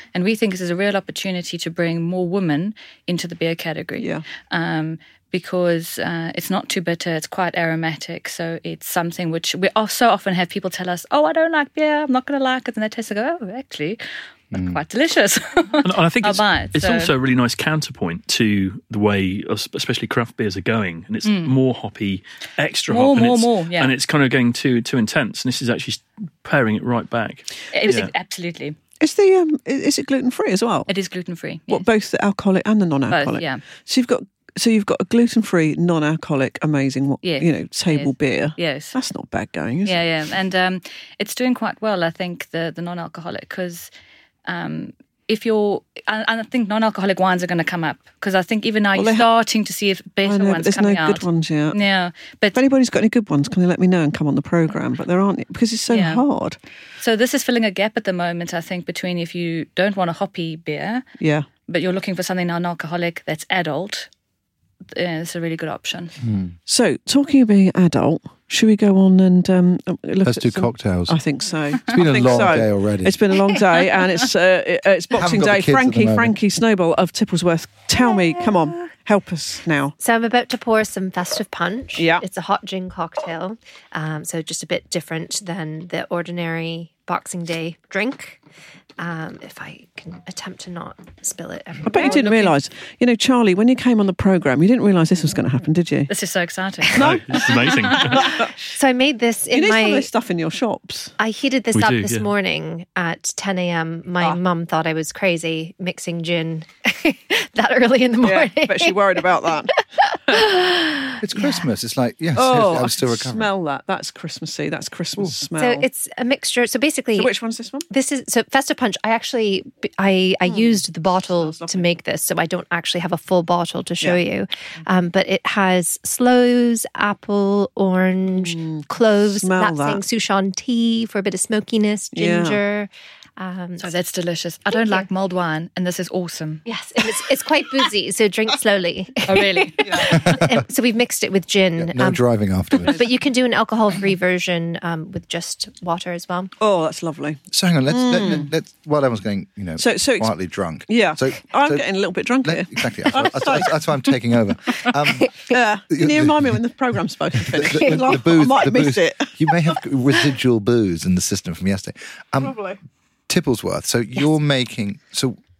And we think this is a real opportunity to bring more women into the beer category. Yeah. Um, because uh, it's not too bitter, it's quite aromatic. So it's something which we al- so often have people tell us, oh, I don't like beer, I'm not going to like it. And they taste it, go, oh, actually, that's quite delicious. And I think Oh, I'll it's, buy it, it's so- also a really nice counterpoint to the way, es- especially craft beers are going, and Mm. it's more hoppy, extra More, hop, and more, it's, more, yeah. and it's kind of going too too intense. And this is actually pairing it right back. It- Yeah. Absolutely. Is the um, i- is it gluten free as well? It is gluten free. What both the alcoholic and the non-alcoholic? Both, yeah. So you've got so you've got a gluten-free, non-alcoholic, amazing, what Yeah. you know, table Yes. beer. Yes. That's not bad going, is it? yeah, yeah, and um, it's doing quite well. I think the the non-alcoholic because um, if you're, and and I think non-alcoholic wines are going to come up because I think even now they you're ha- starting to see if I better know, but ones there's no coming out. good ones yet. Yeah, but If anybody's got any good ones, can they let me know and come on the program? But there aren't because it's so Yeah. hard. so this is filling a gap at the moment. I think between if you don't want a hoppy beer, Yeah. but you're looking for something non-alcoholic that's adult, yeah, it's a really good option. Hmm. So talking of being adult, should we go on and um, look Let's at do some- Oh, cocktails. I think so. It's been a a long day already. It's been a long day, and it's uh, it- uh, it's Boxing got the Day. kids at the Frankie, moment. Frankie Snowball of Tipplesworth, tell me, come on, help us now. So I'm about to pour some festive punch. Yeah. It's a hot gin cocktail. Um, so just a bit different than the ordinary Boxing Day drink. Um, if I can attempt to not spill it I bet everywhere. you didn't realise. You know, Charlie, when you came on the program, you didn't realise this was going to happen, did you? This is so exciting. No, it's amazing. Oh, So I made this You in know some of my this stuff in your shops. I heated this We up do, this yeah. morning at 10 a.m. My Ah. mum thought I was crazy mixing gin that early in the Yeah, morning. but she worried about that. it's Christmas. It's like, yes, Oh, I'm I still can recovering. smell that. That's Christmassy. That's Christmas smell. so it's a mixture. So basically, So which one's this one? this is so festive punch. I actually I I Hmm. used the bottle to make this, so I don't actually have a full bottle to show you. Um, but it has sloes, apple, orange, cloves, Hmm. smell that's that. saying Sushan tea for a bit of smokiness, Yeah. ginger. Um, Oh, that's delicious. I don't like mulled wine, and this is awesome. yes, and it's, it's quite boozy, so drink slowly. Oh, really? Um, so we've mixed it with gin. No um, driving afterwards. but you can do an alcohol-free version um, with just water as well. Oh, that's lovely. so hang on, let's, let, let, let's while everyone's getting, you know, Mm. So- so ex- quietly drunk. Yeah. So I'm so getting a little bit drunk let- here. exactly. That's, why- that's, that's- that's why I'm taking over. Um, Yeah. Can you the- remind me when the program's supposed to finish? the, the- the Like, I booze, might the miss booze- it. You may have residual booze in the system from yesterday. Um, Probably. Tipplesworth. So you're making. So